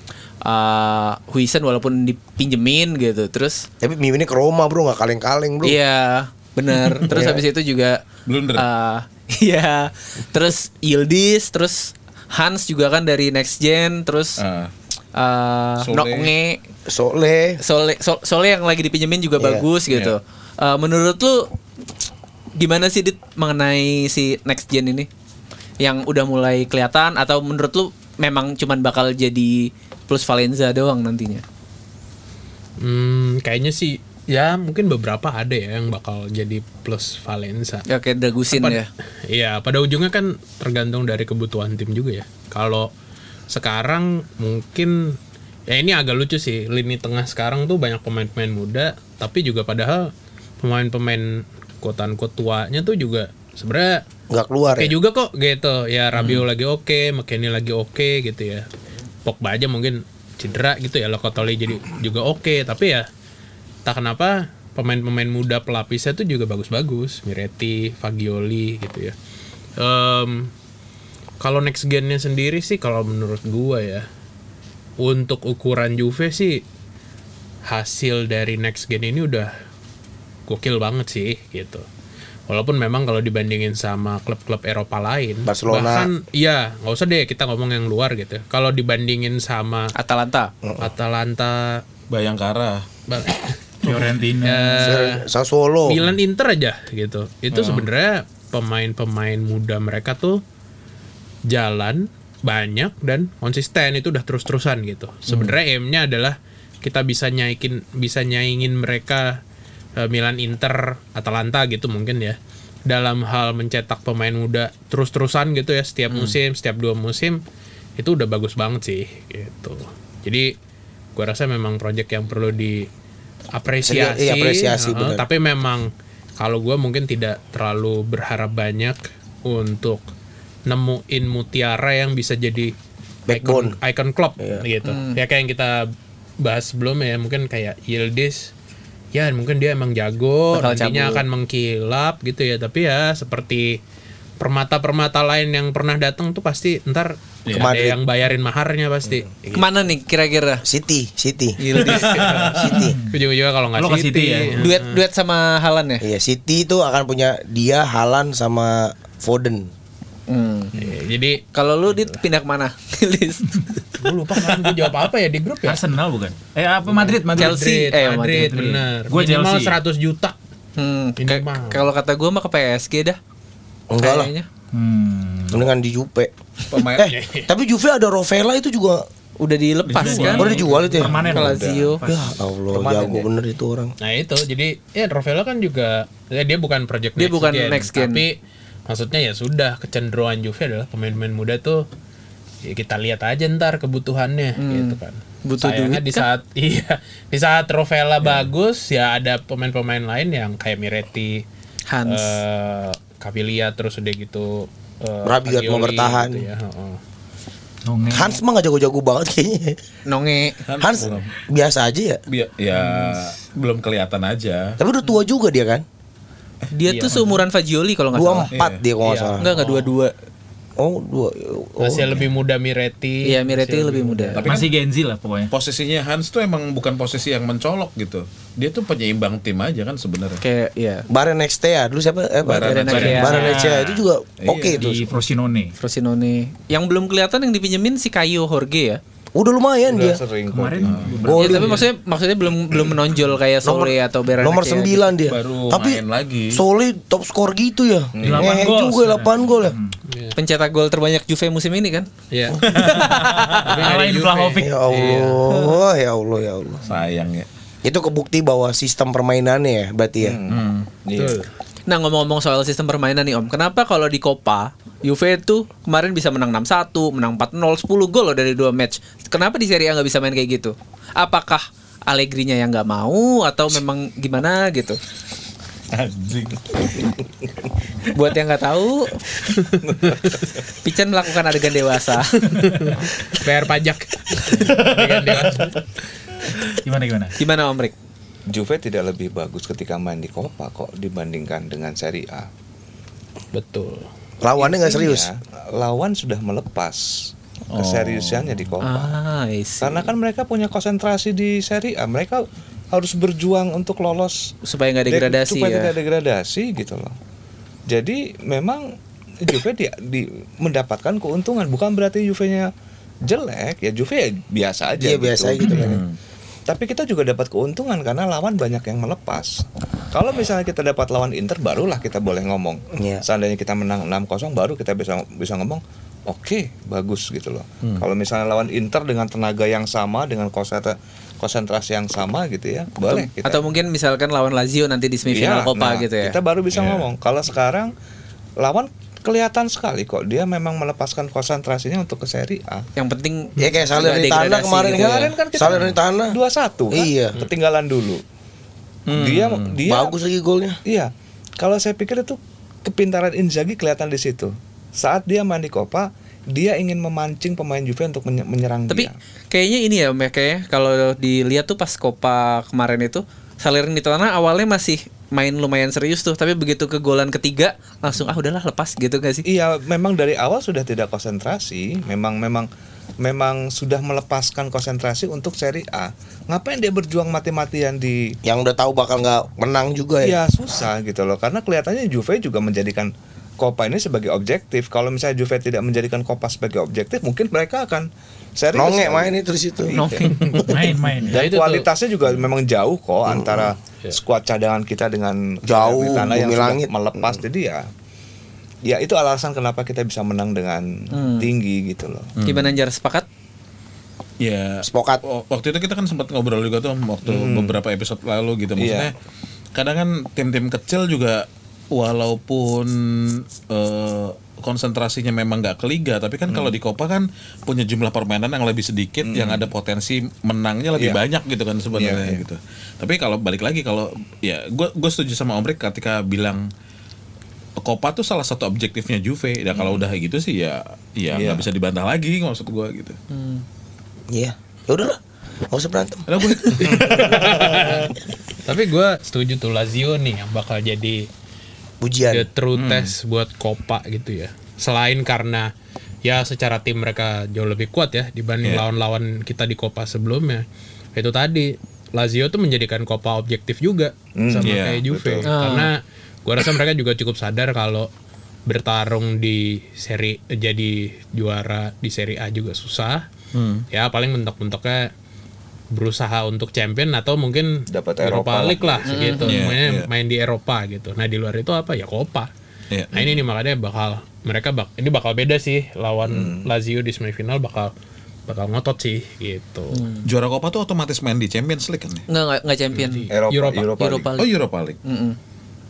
uh, Huisen walaupun dipinjemin gitu terus Tapi Mimi ini ke Roma bro nggak kaleng-kaleng bro. Iya, benar. Terus habis itu juga Blunder. eh, Iya. Terus Yildiz, terus Hans juga kan dari Next Gen, terus Ah. Eh Sole. Noknge, Soleh. Sole, Sol- Sole yang lagi dipinjemin juga Iya, bagus gitu. Eh, menurut lu gimana sih Dit mengenai si Next Gen ini? Yang udah mulai kelihatan atau menurut lu memang cuman bakal jadi plus Valenza doang nantinya? Hmm, kayaknya sih ya mungkin beberapa ada ya yang bakal jadi plus Valencia. Ya kayak Dragusin ya. Iya, pada ujungnya kan tergantung dari kebutuhan tim juga ya. Kalau sekarang mungkin ya ini agak lucu sih. Lini tengah sekarang tuh banyak pemain-pemain muda, tapi juga padahal pemain-pemain kotan tuanya tuh juga sebenarnya nggak keluar oke ya. juga kok gitu. Ya Rabiot lagi oke, McKennie lagi oke gitu ya. Pogba aja mungkin cedera gitu ya, Lokotoli jadi juga oke, tapi ya tak kenapa pemain-pemain muda pelapisnya tuh juga bagus-bagus Miretti, Fagioli gitu ya Em, kalau next gennya sendiri sih kalau menurut gua ya untuk ukuran Juve sih hasil dari next gen ini udah gokil banget sih gitu walaupun memang kalau dibandingin sama klub-klub Eropa lain Barcelona. bahkan iya nggak usah deh kita ngomong yang luar gitu kalau dibandingin sama Atalanta. Atalanta Bayangkara. Bang- Fiorentina. Ya, Sassuolo. Milan Inter aja gitu. Itu sebenarnya pemain-pemain muda mereka tuh jalan banyak dan konsisten itu udah terus-terusan gitu. Sebenarnya aim-nya adalah kita bisa nyaikin bisa nyaingin mereka eh, Milan Inter Atalanta gitu mungkin ya. Dalam hal mencetak pemain muda terus-terusan gitu ya setiap musim, setiap dua musim itu udah bagus banget sih gitu. Jadi gua rasa memang project yang perlu diapresiasi. Iya, apresiasi, Heeh, benar. tapi memang kalau gue mungkin tidak terlalu berharap banyak untuk nemuin mutiara yang bisa jadi Backbone. icon, icon club Iya. gitu. Ya kayak yang kita bahas sebelumnya ya mungkin kayak Yildiz ya mungkin dia emang jago Bakal nantinya cabut. akan mengkilap gitu ya tapi ya seperti permata-permata lain yang pernah datang tuh pasti ntar Ke ada yang bayarin maharnya pasti. Ke mana nih kira-kira? City, City. Yildiz. City. Ujung-ujungnya kalau nggak ke City ya? duet duet sama Halan ya? Iya, City itu akan punya dia Halan sama Foden. Hmm. Iya, Jadi Kalau lu dit pindah ke mana? Yildiz. gue lupa kan gue jawab apa ya di grup ya. Arsenal bukan? Eh apa Madrid? Madrid. Chelsea. Madrid, eh, Madrid, Madrid. bener. Gua Minimal Chelsea. 100 juta. Hmm. Kalau kata gue mah ke PSG dah. Enggak lah. Hmm. Dengan di Juve. Pemain Eh, tapi Juve ada Rovella itu juga Udah dilepas Dijual. kan? baru dijual itu ya. Permanen. Ke Lazio. Ya Allah, Permanen jago ya. bener itu orang. Nah itu jadi ya Rovella kan juga ya, dia bukan project Dia bukan next gen. tapi maksudnya ya sudah kecenderungan Juve adalah pemain-pemain muda tuh ya kita lihat aja ntar kebutuhannya gitu kan. Butuh Sayangnya duit di saat iya di saat Rovella bagus ya ada pemain-pemain lain yang kayak Miretti, Hans. eh Caviglia terus udah gitu eh, Rabiot mau bertahan. gitu ya, heeh. Nonge. Hans mah gak jago-jago banget kayaknya. Nonge. Hans biasa aja ya. Bi- ya belum kelihatan aja. Tapi udah tua juga dia kan. Dia tuh seumuran Fagioli kalau nggak Dua salah. empat dia kalau nggak Iya. salah. Enggak enggak dua-dua. Oh dua. Oh. Masih lebih muda Miretti. Iya, Miretti lebih muda. Tapi kan Masih Gen Z lah pokoknya. posisinya Hans tuh emang bukan posisi yang mencolok gitu. Dia tuh penyeimbang tim aja kan sebenarnya. Kayak ya Barenextea dulu siapa? Eh, Barenextea. Barenextea. Barenextea itu juga Iya, oke itu. Di Frosinone. Frosinone. Yang belum kelihatan yang dipinjemin si Kayo Jorge ya. Udah lumayan Udah dia. sering Kemarin ya, tapi dia. maksudnya maksudnya belum belum menonjol kayak Sole atau Beranaki. Nomor 9 dia. Baru Tapi main lagi. Sole top skor gitu ya. Delapan Ngehe gol juga 8 gol ya. Pencetak gol terbanyak Juve musim ini kan? Iya. Vlahovic. Ya Allah, ya Allah, ya Allah. Sayang ya. Itu kebukti bahwa sistem permainannya ya berarti ya. Hmm. Iya. Nah ngomong-ngomong soal sistem permainan nih Om, kenapa kalau di Copa Juve tuh kemarin bisa menang 6-1, menang 4-0, 10 gol loh dari dua match. Kenapa di Serie A nggak bisa main kayak gitu? Apakah Allegri-nya yang nggak mau atau memang gimana gitu? Anjing. Buat yang nggak tahu, Pican melakukan adegan dewasa. bayar pajak. Dewasa. Gimana gimana? Gimana Om Rik? Juve tidak lebih bagus ketika main di Coppa kok dibandingkan dengan Serie A. Betul. Lawannya nggak serius. Lawan sudah melepas keseriusannya di Coppa. Ah. Karena kan mereka punya konsentrasi di Serie A, mereka harus berjuang untuk lolos supaya nggak degradasi supaya ya. tidak degradasi gitu loh. Jadi memang Juve di, di- mendapatkan keuntungan bukan berarti Juve-nya jelek ya Juve ya biasa aja Iya, biasa gitu kan. Tapi kita juga dapat keuntungan karena lawan banyak yang melepas. Kalau misalnya kita dapat lawan Inter barulah kita boleh ngomong. Iya. Seandainya kita menang 6-0 baru kita bisa bisa ngomong oke bagus gitu loh. Kalau misalnya lawan Inter dengan tenaga yang sama dengan konseten- konsentrasi yang sama gitu ya boleh kita Atau mungkin misalkan lawan Lazio nanti di semifinal Iya, Copa nah, gitu ya. Kita baru bisa Iya. ngomong. Kalau sekarang lawan kelihatan sekali kok dia memang melepaskan konsentrasinya untuk ke seri A. Yang penting Ya kayak Salernitana kemarin gitu ya. Kemarin kan kita Salernitana. 2-1 kan. Iya. Ketinggalan dulu. Dia dia Bagus lagi golnya. Iya. Kalau saya pikir itu kepintaran Inzaghi kelihatan di situ. Saat dia main di Copa, dia ingin memancing pemain Juve untuk menye- menyerang Tapi dia. kayaknya ini ya, ya, kayaknya kalau dilihat tuh pas Copa kemarin itu Salernitana awalnya masih main lumayan serius tuh, tapi begitu ke golan ketiga langsung ah udahlah lepas gitu gak sih? Iya, memang dari awal sudah tidak konsentrasi. Memang memang memang sudah melepaskan konsentrasi untuk seri A. Ngapain dia berjuang mati-matian di Yang udah tahu bakal nggak menang juga ya. Iya susah gitu loh karena kelihatannya Juve juga menjadikan Copa ini sebagai objektif. Kalau misalnya Juve tidak menjadikan Copa sebagai objektif, mungkin mereka akan serius. Nongek main itu di situ. main-main ya. Dan itu tuh. kualitasnya juga memang jauh kok antara skuad cadangan kita dengan Jauh, Salernitana yang bumi sudah langit. melepas. Jadi ya, ya itu alasan kenapa kita bisa menang dengan tinggi gitu loh. Gimana Jar sepakat? Ya, Sepakat. waktu itu kita kan sempat ngobrol juga tuh waktu beberapa episode lalu gitu maksudnya. Kadang kan tim-tim kecil juga walaupun eh, konsentrasinya memang nggak ke liga, tapi kan kalau di Copa kan punya jumlah permainan yang lebih sedikit, yang ada potensi menangnya lebih Iya. banyak gitu kan sebenarnya Iya, iya. gitu. Tapi kalau balik lagi kalau ya gue gue setuju sama Om Rick ketika bilang Copa tuh salah satu objektifnya Juve. Ya kalau udah gitu sih ya ya nggak Iya. bisa dibantah lagi maksud gue gitu. Iya. Ya udahlah. Nggak usah berantem. Tapi gue setuju tuh Lazio nih yang bakal jadi Pujian. the true test buat Copa gitu ya. Selain karena ya secara tim mereka jauh lebih kuat ya dibanding Iya. lawan-lawan kita di Copa sebelumnya. Itu tadi Lazio tuh menjadikan Copa objektif juga sama Iya, kayak Juve. betul. Karena gua rasa mereka juga cukup sadar kalau bertarung di seri jadi juara di Serie A juga susah. Ya paling mentok-mentoknya berusaha untuk champion atau mungkin Dapat Eropa League lah segitu. Iya, Mainnya iya. main di Eropa gitu. Nah, di luar itu apa? Ya Copa. Iya. Nah, ini nih makanya bakal mereka bak ini bakal beda sih lawan Lazio di semifinal bakal bakal ngotot sih gitu. juara Copa tuh otomatis main di Champions League kan ya? Enggak enggak, enggak champion. Eropa, Europa. Europa, Europa League. Oh League. Europa League. Mm-mm.